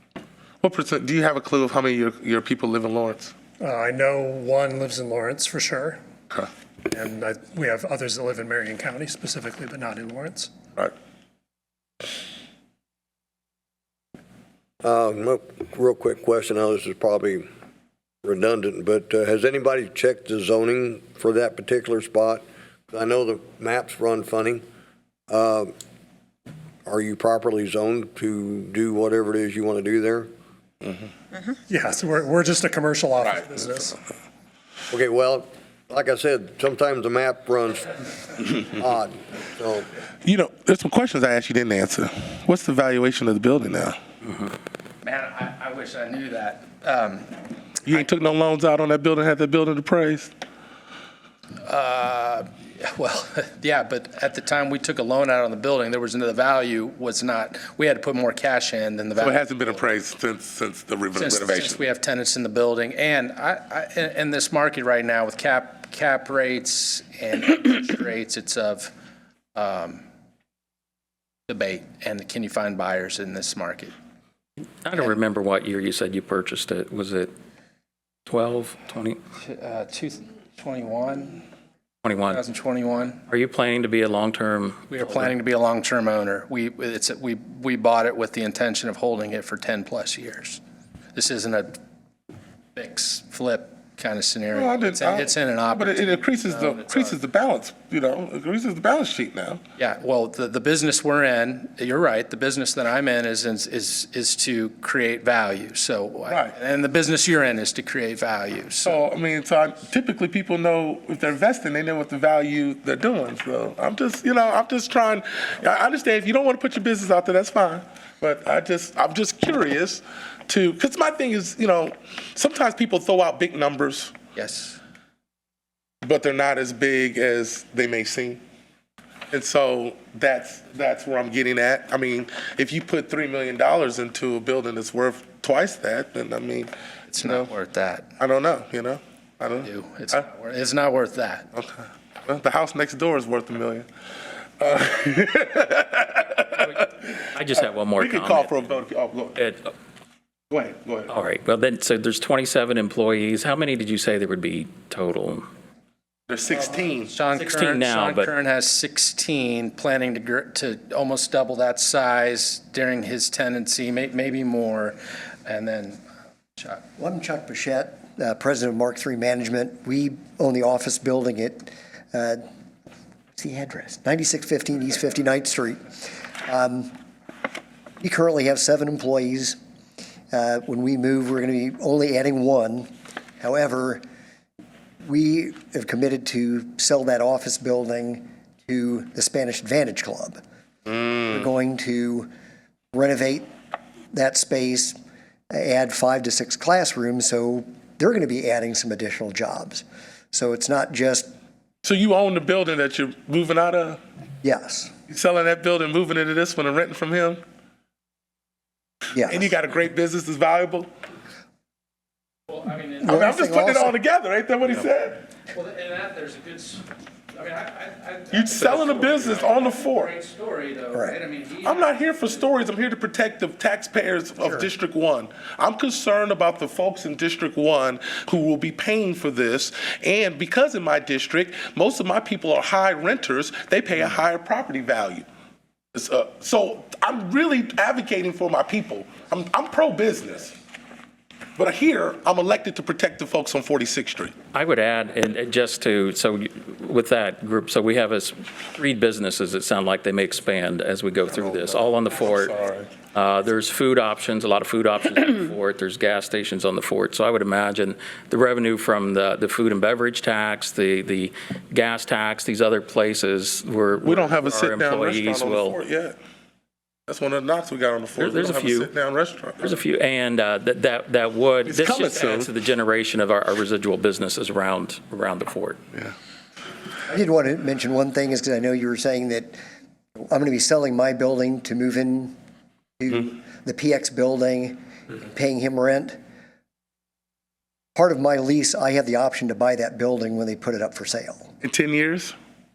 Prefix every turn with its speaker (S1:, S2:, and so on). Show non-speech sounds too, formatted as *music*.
S1: What percent, do you have a clue of how many of your, your people live in Lawrence?
S2: Uh, I know one lives in Lawrence for sure,
S1: Okay,
S2: and I, we have others that live in Marion County specifically, but not in Lawrence.
S1: right.
S3: Uh, no- Real quick question, now this is probably redundant, but uh, has anybody checked the zoning for that particular spot? I know the maps run funny. Uh, Are you properly zoned to do whatever it is you want to do there?
S2: Yeah, so we're, we're just a commercial office
S1: Right.
S2: business.
S3: Okay, well, like I said, sometimes the map runs odd, so
S1: You know, there's some questions I asked you didn't answer. What's the valuation of the building now?
S4: Man, I, I wish I knew that. Um, *laughs*
S1: You ain't took no loans out on that building, had that building appraised?
S4: well, *laughs* yeah, but at the time we took a loan out on the building, there was, no- the value was not, we had to put more cash in than the
S1: Well, it
S4: value.
S1: hasn't been appraised since, since the re-
S4: Since, since we
S1: renovation.
S4: have tenants in the building, and I, I, in, in this market right now with cap, cap rates and interest *coughs* rates, it's of, um, debate, and can you find buyers in this market?
S5: I don't remember what year you said you purchased it. Was it 12, 20,
S4: Uh, two, twenty-one,
S5: 21?
S4: thousand twenty-one?
S5: Are you planning to be a long-term?
S4: We are planning to be a long-term owner. We, it's, we, we bought it with the intention of holding it for 10-plus years. This isn't a fix, flip kind of scenario.
S1: Well, I did-
S4: It's in- it's in an um,
S1: But it- it
S4: opportunity.
S1: increases the, increases the balance, you know, increases the balance sheet now.
S4: Yeah, well, the, the business we're in, you're right, the business that I'm in is, is, is to create value, so.
S1: Right.
S4: And the business you're in is to create value, so.
S1: So, I mean, so I- typically people know if they're investing, they know what the value they're doing. So I'm just, you know, I'm just trying, I understand if you don't want to put your business out there, that's fine. But I just, I'm just curious to, because my thing is, you know, sometimes people throw out big numbers,
S4: Yes,
S1: but they're not as big as they may seem. And so that's, that's where I'm getting at. I mean, if you put $3 million into a building that's worth twice that, then I mean,
S4: it's not worth that.
S1: I don't know, you know? I don't know.
S4: Ew, It's, not worth- it's not worth that.
S1: Okay. Well, the house next door is worth a million.
S5: I just have one more
S1: We could call
S5: comment. Oh.
S1: for a vote. if- Oh, go ahead.
S5: It-
S1: Go ahead, go ahead.
S5: All right, well then, so there's 27 employees. How many did you say there would be total?
S1: There's 16.
S4: Sean
S5: 16
S4: Kern,
S5: now,
S4: Sean
S5: but-
S4: Kern has 16, planning to, gr- to almost double that size during his tenancy, may, maybe more. And then, Chuck,
S6: Well, I'm Chuck Bichette, uh, president of Mark III Management. We own the office building at, uh, what's the address? 9615 East 59th Street. Um, We currently have seven employees. Uh, When we move, we're going to be only adding one. However, we have committed to sell that office building to the Spanish Advantage Club. We're going to renovate that space, add five to six classrooms, so they're going to be adding some additional jobs. So it's not just
S1: So you own the building that you're moving out of?
S6: yes,
S1: You selling that building, moving into this one and renting from him? And you
S6: yes.
S1: got a great business that's valuable? I mean,
S6: One
S1: I'm just
S6: thing
S1: putting it
S6: also-
S1: all together. Ain't that what he said?
S4: Well, and that, there's a good, s- I mean, I, I- I.
S1: You selling a business on the fort.
S4: Great story though,
S6: Right.
S4: right? I mean, he.
S1: I'm not here for stories. I'm here to protect the taxpayers of District One. I'm concerned about the folks in District One who will be paying for this. And because in my district, most of my people are high renters, they pay a higher property value. It's, uh, So I'm really advocating for my people. I'm, I'm pro-business. But here, I'm elected to protect the folks on 46th Street.
S5: I would add, and and just to, so you- with that group, so we have us three businesses that sound like they may expand as we go through this, all on the fort. Uh, There's food options, a lot of food options
S1: *clears throat*
S5: on the fort, there's gas stations on the fort. So I would imagine the revenue from the, the food and beverage tax, the, the gas tax, these other places where.
S1: We don't have
S5: our
S1: a sit-down
S5: employees
S1: restaurant on the
S5: will-
S1: fort yet. That's one of the knocks we got on the fort.
S5: There- there's a few.
S1: We don't have a sit-down restaurant.
S5: There's a few, and uh, that, that that would,
S1: It's
S5: this
S1: coming
S5: just
S1: soon.
S5: adds to the generation of our our residual businesses around, around the fort.
S6: I did want to mention one thing is because I know you were saying that I'm going to be selling my building to move in
S1: Mm-hmm.
S6: to the PX building, paying him rent. Part of my lease, I have the option to buy that building when they put it up for sale.
S1: In 10 years?